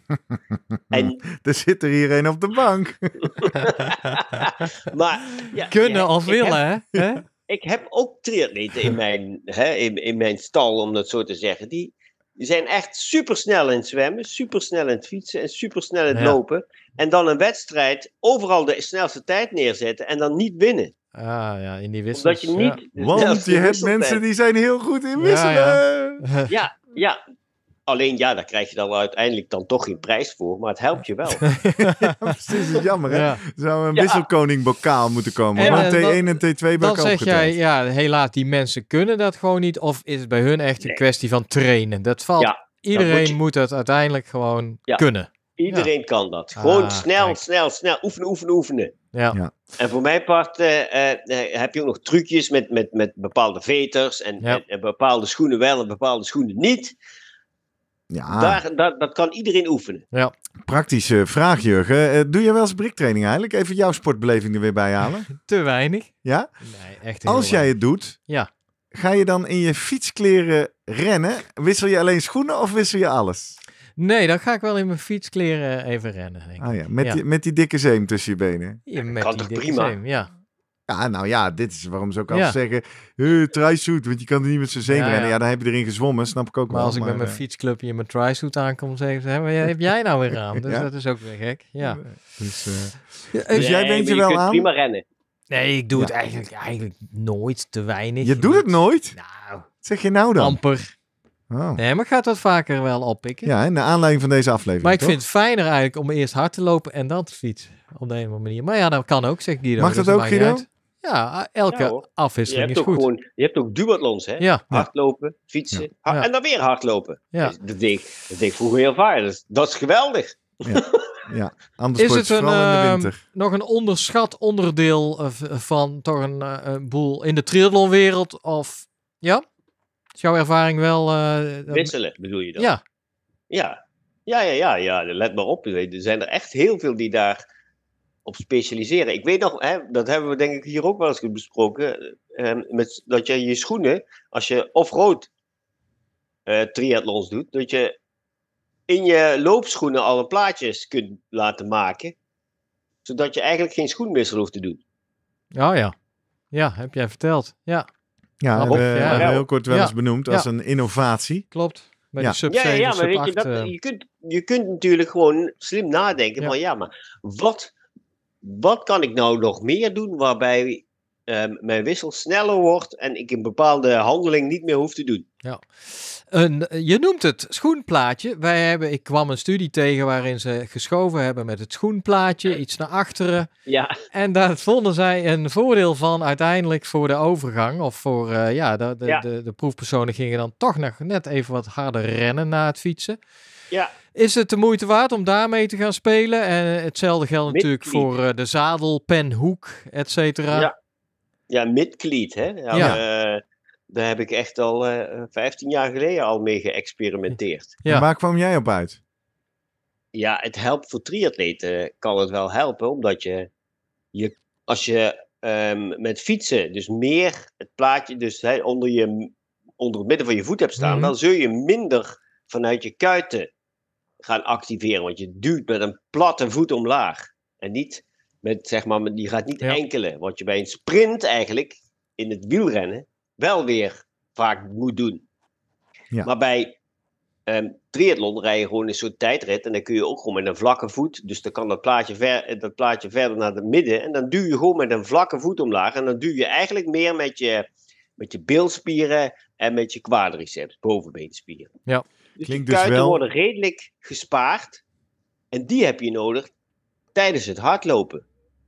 en, Er zit er hier een op de bank. maar, ja, Kunnen ja, of willen, hè? Hè? ik heb ook triatleten in mijn, hè, in, in mijn stal, om dat zo te zeggen. Die, die zijn echt supersnel in het zwemmen, supersnel in het fietsen en supersnel in het Ja. lopen. En dan een wedstrijd overal de snelste tijd neerzetten en dan niet winnen. Ah ja, in die wissels. Omdat je niet. Want je hebt mensen die zijn heel goed in Ja, wisselen. ja. Ja, ja. Alleen ja, daar krijg je dan uiteindelijk dan toch geen prijs voor, maar het helpt je wel. Ja, precies, is jammer hè. Ja. Er zou een Ja. wisselkoning bokaal moeten komen. En, hoor. eh, Een T1 en T2 bij Dan zeg jij, ja, helaas, die mensen kunnen dat gewoon niet. Of is het bij hun echt een Nee. kwestie van trainen? Dat valt. Ja, Iedereen moet je- moet het uiteindelijk gewoon Ja. kunnen. Iedereen kan dat. Gewoon Ah, snel, kijk. snel, snel. Oefenen, oefenen, oefenen. Ja. Ja. En voor mijn part eh, eh, eh, heb je ook nog trucjes met, met, met bepaalde veters en, Ja. en, en bepaalde schoenen wel en bepaalde schoenen niet. Ja, Daar, dat, dat kan iedereen oefenen. praktische vraag Jurgen. Eh, doe je wel eens briktraining eigenlijk? Even jouw sportbeleving er weer bij halen. Te weinig. Ja? Nee, echt Als jij het doet, Ja. ga je dan in je fietskleren rennen? Wissel je alleen schoenen of wissel je alles? Nee, dan ga ik wel in mijn fietskleren even rennen. Denk ik. Ah ja, met, Ja. Die, met die dikke zeem tussen je benen. Ja, met kan die toch dikke prima? zeem, Ja. Ja, nou ja, dit is waarom ze ook Ja. altijd zeggen, uh, trysuit, want je kan er niet met zijn zeem Ja, rennen. ja. Ja, dan heb je erin gezwommen, snap ik ook Maar wel. als ik met mijn eh, fietsclubje in mijn tri-suit aankom, zeggen ze, "Hé, wat heb jij nou weer aan? Dus Ja. dat is ook weer gek. Ja. Dus, eh, Ja, Dus eh, jij bent je wel aan? prima rennen. Nee, ik doe Ja. het eigenlijk, eigenlijk nooit te weinig. je doet het nooit? Nou, Wat zeg je nou dan? amper. Oh. Nee, maar ik ga het wat vaker wel oppikken. Ja, in de aanleiding van deze aflevering. maar ik toch? vind het fijner eigenlijk om eerst hard te lopen en dan te fietsen. Op de een of andere manier. Maar ja, dat kan ook, zegt Guido. Mag dus dat ook, Guido? uit. Ja, elke Ja, afwisseling is ook goed. gewoon, je hebt ook duathlons, hè? Ja, Hardlopen, fietsen en dan weer hardlopen. Ja. Dus Dat, deed, ik- dat deed vroeger heel vaak. Dat is, dat is geweldig. Ja, anders Is het een, vooral in de ehm, winter. nog een onderschat onderdeel eh, van toch een, eh, een boel in de triathlonwereld? Of ja? Is jouw ervaring wel... eh, Wisselen bedoel je dan? ja, Ja, ja, ja, ja, ja. let maar op. Er zijn er echt heel veel die daar op specialiseren. Ik weet nog, hè, dat hebben we denk ik hier ook wel eens besproken, eh, met, dat je je schoenen, als je off-road eh, triathlons doet, dat je in je loopschoenen alle plaatjes kunt laten maken, zodat je eigenlijk geen schoenwissel hoeft te doen. oh ja. Ja, heb jij verteld. Ja, Ja, hebben we ja. hebben we heel kort wel Ja. eens benoemd als een innovatie. klopt. Bij Ja. sub Ja, ja, 7, ja maar sub weet je, 8, dat, eh, je, kunt, je kunt natuurlijk gewoon slim nadenken Ja. van ja, maar wat, wat kan ik nou nog meer doen waarbij ehm, mijn wissel sneller wordt en ik een bepaalde handeling niet meer hoef te doen. Een, je noemt het schoenplaatje. Wij hebben, ik kwam een studie tegen waarin ze geschoven hebben met het schoenplaatje, iets naar achteren. Ja, En daar vonden zij een voordeel van uiteindelijk voor de overgang. Of voor, eh, ja, de, de, Ja. De, de proefpersonen gingen dan toch nog net even wat harder rennen na het fietsen. Ja, Is het de moeite waard om daarmee te gaan spelen? En hetzelfde geldt natuurlijk voor eh, de zadel, pen, hoek, et cetera. Ja. ja midcleat, hè. Ja, Ja. eh, daar heb ik echt al eh 15 jaar geleden al mee geëxperimenteerd. Ja. En waar kwam jij op uit? Ja, het helpt voor triatleten, kan het wel helpen, omdat je, je als je ehm, met fietsen dus meer het plaatje dus hè, onder, je, onder het midden van je voet hebt staan, Mhm. dan zul je minder vanuit je kuiten gaan activeren, want je duwt met een platte voet omlaag en niet met zeg maar, je gaat niet Ja. enkelen, wat je bij een sprint eigenlijk in het wielrennen wel weer vaak moet doen. Ja. Maar bij Ehm triathlon rij je gewoon een soort tijdrit en dan kun je ook gewoon met een vlakke voet. Dus dan kan dat plaatje, ver, dat plaatje verder naar het midden en dan duw je gewoon met een vlakke voet omlaag. En dan duw je eigenlijk meer met je, met je bilspieren en met je quadriceps, bovenbeenspieren. Ja. Dus Klinkt die dus kuiten wel- worden redelijk gespaard en die heb je nodig tijdens het hardlopen.